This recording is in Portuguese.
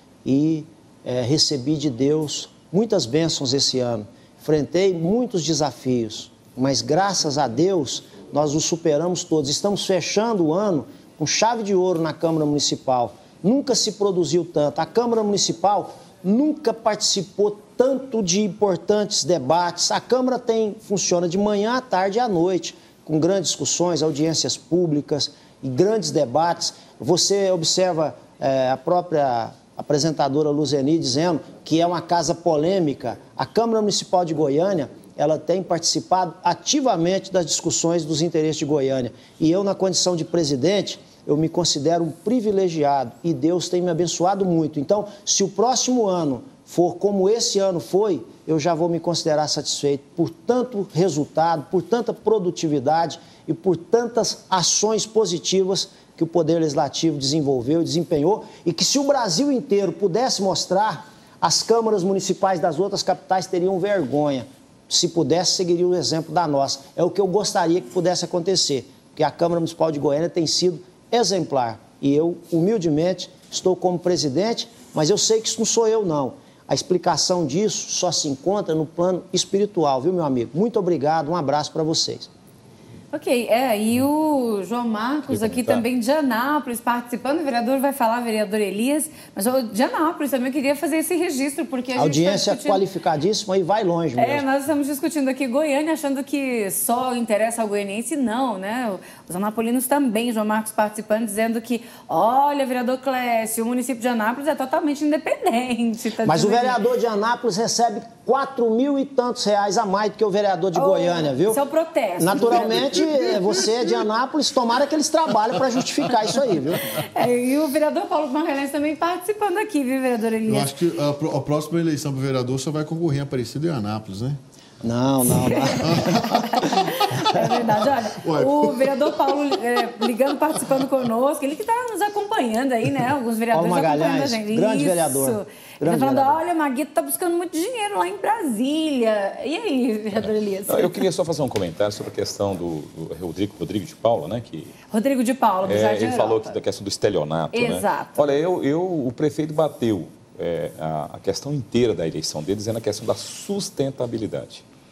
e é, recebi de Deus muitas bênçãos esse ano. Enfrentei muitos desafios, mas graças a Deus nós os superamos todos. Estamos fechando o ano com chave de ouro na Câmara Municipal. Nunca se produziu tanto. A Câmara Municipal nunca participou tanto de importantes debates. A Câmara tem funciona de manhã à tarde e à noite, com grandes discussões, audiências públicas e grandes debates. Você observa é, a própria apresentadora Luzeni dizendo que é uma casa polêmica. A Câmara Municipal de Goiânia ela tem participado ativamente das discussões dos interesses de Goiânia. E eu, na condição de presidente, eu me considero um privilegiado e Deus tem me abençoado muito. Então, se o próximo ano for como esse ano foi, eu já vou me considerar satisfeito por tanto resultado, por tanta produtividade e por tantas ações positivas que o Poder Legislativo desenvolveu e desempenhou e que se o Brasil inteiro pudesse mostrar, as câmaras municipais das outras capitais teriam vergonha se pudesse, seguiria o exemplo da nossa. É o que eu gostaria que pudesse acontecer, porque a Câmara Municipal de Goiânia tem sido exemplar. E eu, humildemente, estou como presidente, mas eu sei que isso não sou eu, não. A explicação disso só se encontra no plano espiritual, viu, meu amigo? Muito obrigado, um abraço para vocês. Ok, é, e o João Marcos aqui também de Anápolis participando, o vereador vai falar, vereador Elias, mas o de Anápolis também eu queria fazer esse registro, porque a, a audiência tá discutindo... qualificadíssima e vai longe é, mesmo. É, nós estamos discutindo aqui Goiânia, achando que só interessa ao goianiense, não, né? Os anapolinos também, João Marcos participando, dizendo que, olha, vereador Clécio, o município de Anápolis é totalmente independente. Tá mas o vereador de Anápolis recebe 4 mil e tantos reais a mais do que o vereador de oh, Goiânia, viu? Isso é o protesto. Naturalmente, você é de Anápolis, tomara que eles trabalhem para justificar isso aí, viu? É, e o vereador Paulo Marrelense também participando aqui, viu, vereador Elias? Eu acho que a, a próxima eleição para vereador só vai concorrer em Aparecido e Anápolis, né? Não, não, não. é verdade. Olha, Ué. o vereador Paulo é, ligando, participando conosco, ele que está nos acompanhando aí, né? Alguns vereadores Paulo acompanhando a gente. Grande Isso. vereador. Ele tá falando, vereador. olha, o Maguito está buscando muito dinheiro lá em Brasília. E aí, vereador Elias? Eu queria só fazer um comentário sobre a questão do, do Rodrigo, Rodrigo de Paula, né? Que, Rodrigo de Paula, do é, Jardim Ele falou da questão do estelionato, né? Exato. Né? Olha, eu, eu, o prefeito bateu é, a, a questão inteira da eleição dele, dizendo a questão da sustentabilidade